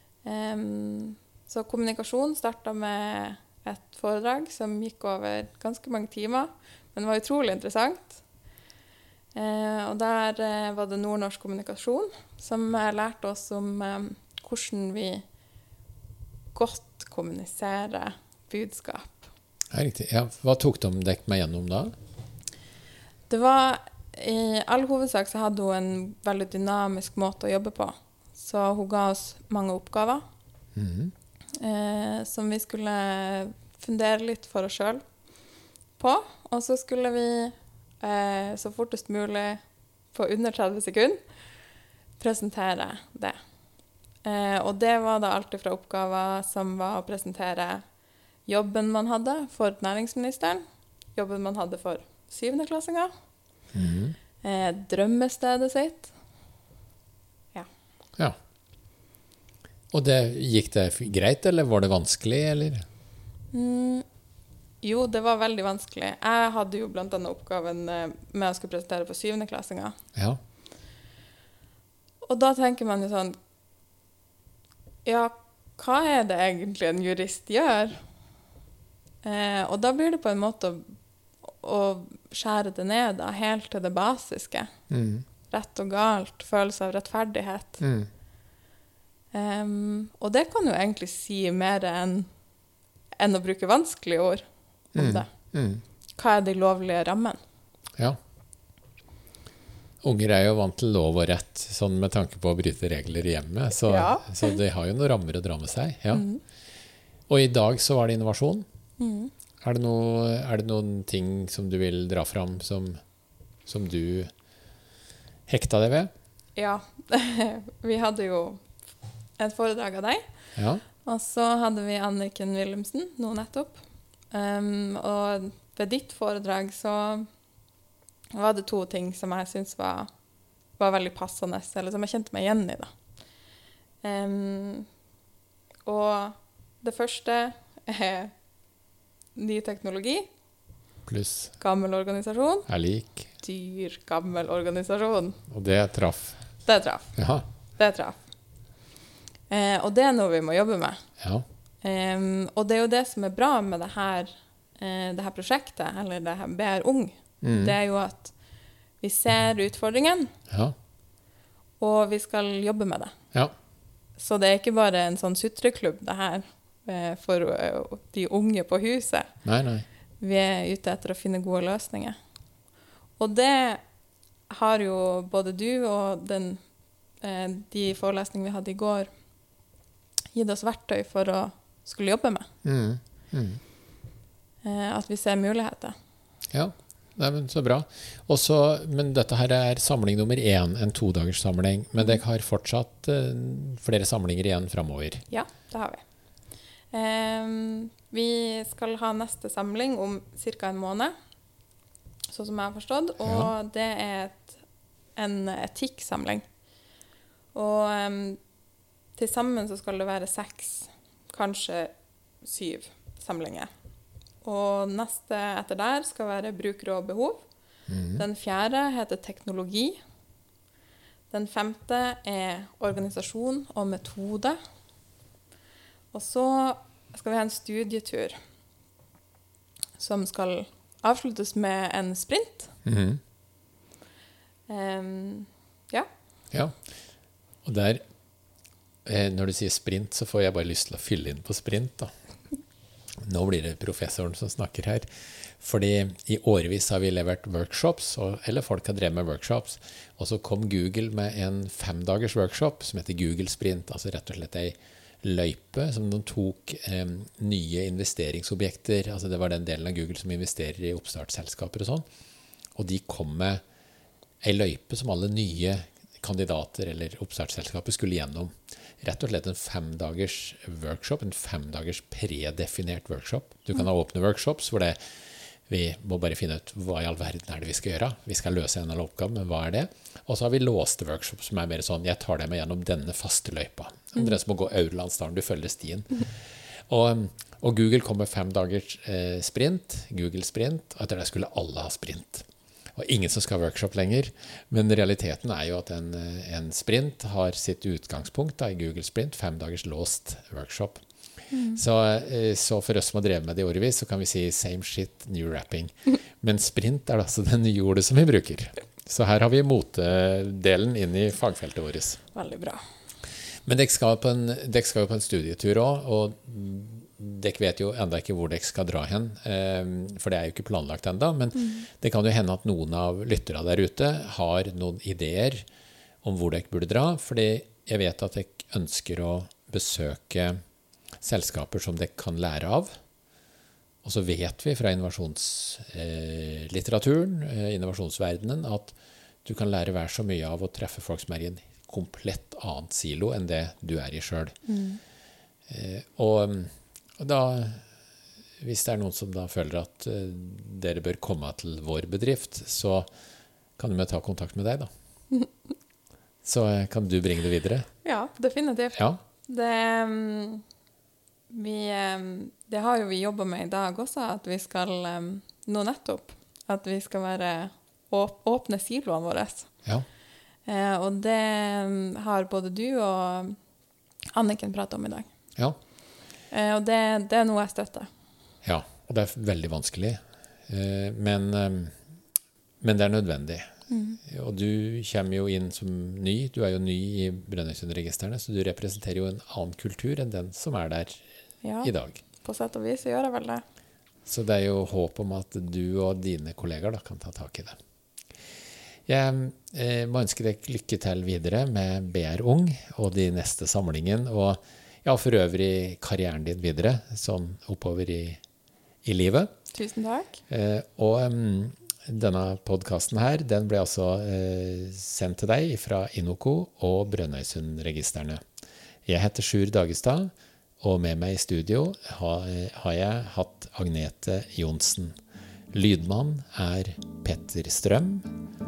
Em, så kommunikasjon starta med et foredrag som gikk over ganske mange timer, men var utrolig interessant. Uh, og der uh, var det nordnorsk kommunikasjon som uh, lærte oss om eh, hvordan vi godt kommuniserer budskap. Ja, riktig. Ja, hva tok de dere med gjennom da? Det var I all hovedsak så hadde hun en veldig dynamisk måte å jobbe på. Så hun ga oss mange oppgaver Mhm. eh, som vi skulle fundere litt for oss sjøl på. Og så skulle vi eh, så fortest mulig, på under 30 sekunder, presentere det. Eh, og det var da alt fra oppgaver som var å presentere jobben man hadde for næringsministeren, jobben man hadde for syvendeklassinger, Mhm. eh, drømmestedet sitt. Ja. Og det, gikk det greit, eller var det vanskelig, eller? Mm, jo, det var veldig vanskelig. Jeg hadde jo blant annet oppgaven eh, med å skulle presentere for syvendeklassinger. Ja. Og da tenker man jo sånn Ja, hva er det egentlig en jurist gjør? Eh, og da blir det på en måte å, å skjære det ned da, helt til det basiske. Mhm. Rett og galt, følelse av rettferdighet. Mm. Um, og det kan jo egentlig si mer enn enn å bruke vanskelige ord om Mm. det. Mhm. Hva er de lovlige rammene? Ja. Unger er jo vant til lov og rett, sånn med tanke på å bryte regler i hjemmet. Så, Ja. så de har jo noen rammer å dra med seg. Ja. Mm. Og i dag så var det innovasjon. Mhm. Er det, noe, er det noen ting som du vil dra fram som, som du hekta deg ved? Ja. vi hadde jo et foredrag av deg. Ja. Og så hadde vi Anniken Wilhelmsen nå nettopp. Um, og ved ditt foredrag så var det to ting som jeg syntes var, var veldig passende, eller som jeg kjente meg igjen i. da. Um, og det første er ny teknologi, Pluss gammel organisasjon, er lik. Dyr, gammel organisasjon. Og det traff. Det traff. Ja. Det traff. Eh, og det er noe vi må jobbe med. ja. Eh, og det er jo det som er bra med det her, eh, det her prosjektet, eller det her BR Ung. mm. Det er jo at vi ser utfordringen, ja. og vi skal jobbe med det. Ja. Så det er ikke bare en sånn sutreklubb, det her, eh, for eh, de unge på huset. Nei, nei. Vi er ute etter å finne gode løsninger. Og det har jo både du og den, eh, de forelesningene vi hadde i går, gitt oss verktøy for å skulle jobbe med. Mm. Mm. Eh, at vi ser muligheter. Ja, Nei, men så bra. Også, men dette her er samling nummer én, en todagerssamling. Men dere har fortsatt eh, flere samlinger igjen framover. Ja, det har vi. Eh, vi skal ha neste samling om ca. en måned, sånn som jeg har forstått. Og Ja. det er et, en etikksamling. Og um, til sammen så skal det være seks, kanskje syv samlinger. Og neste etter der skal være brukere og behov. Mhm. Den fjerde heter teknologi. Den femte er organisasjon og metode. Og så skal vi ha en studietur som skal avsluttes med en sprint. Mm -hmm. um, ja. Ja. Og der, eh, når du sier sprint, så får jeg bare lyst til å fylle inn på sprint, da. Nå blir det professoren som snakker her. Fordi i årevis har vi levert workshops, eller folk har drevet med workshops. Og så kom Google med en femdagers workshop som heter Google Sprint. Altså rett og slett ei løype som de tok eh, nye investeringsobjekter. altså Det var den delen av Google som investerer i oppstartsselskaper og sånn. Og de kom med ei løype som alle nye kandidater eller oppstartsselskaper skulle gjennom. Rett og slett en femdagers workshop, en femdagers predefinert workshop. Du kan ha åpne workshops hvor det vi må bare finne ut hva i all verden er det vi skal gjøre. Vi skal løse en eller annen oppgave, men hva er det? Og så har vi låste workshops som er mer sånn jeg tar deg med gjennom denne faste løypa. Mm. Dere som må gå Aurlandsdalen, du følger stien. Og, og, Google kom med fem dagers eh, sprint, Google sprint, og etter det skulle alle ha sprint. Og ingen som skal ha workshop lenger. Men realiteten er jo at en, en sprint har sitt utgangspunkt da, i Google sprint, fem dagers låst workshop. Mm. Så, eh, så, for oss som har drevet med det i årevis, så kan vi si 'same shit, new wrapping'. Men sprint er altså det nye ordet som vi bruker. Så her har vi motedelen inn i fagfeltet vårt. Veldig bra. Men dere skal, skal jo på en studietur òg, og dere vet jo enda ikke hvor dere skal dra hen. Ehm, for det er jo ikke planlagt enda, Men mm. det kan jo hende at noen av lytterne der ute har noen ideer om hvor dere burde dra. fordi jeg vet at dere ønsker å besøke selskaper som det kan lære av. Og så vet vi fra innovasjonslitteraturen, eh, innovasjonsverdenen, at du kan lære hver så mye av å treffe folk som er i en komplett annet silo enn det du er i sjøl. Mm. Eh, og, og, da Hvis det er noen som da føler at uh, dere bør komme til vår bedrift, så kan de ta kontakt med deg, da. Så kan du bringe det videre? Ja, definitivt. Ja. Det um vi, det har jo vi jobba med i dag også, at vi skal nå nettopp At vi skal være åpne siloene våre. Ja. Eh, og det har både du og Anniken prata om i dag. Ja. Eh, og det, det, er noe jeg støtter. Ja, og det er veldig vanskelig. Eh, men, men, det er nødvendig. Mm. Og du kommer jo inn som ny. Du er jo ny i Brønnøysundregistrene, så du representerer jo en annen kultur enn den som er der ja, i dag. På sett og vis gjør jeg vel det. Så det er jo håp om at du og dine kollegaer da, kan ta tak i det. Jeg eh, må ønske deg lykke til videre med BR Ung og de neste samlingene. Og ja, for øvrig karrieren din videre, sånn oppover i, i livet. Tusen takk. Eh, og um, denne podkasten her, den ble altså eh, sendt til deg fra Inoco og Brønnøysundregistrene. Jeg heter Sjur Dagestad. Og med meg i studio har, jeg hatt Agnete Johnsen. Lydmann er Petter Strøm.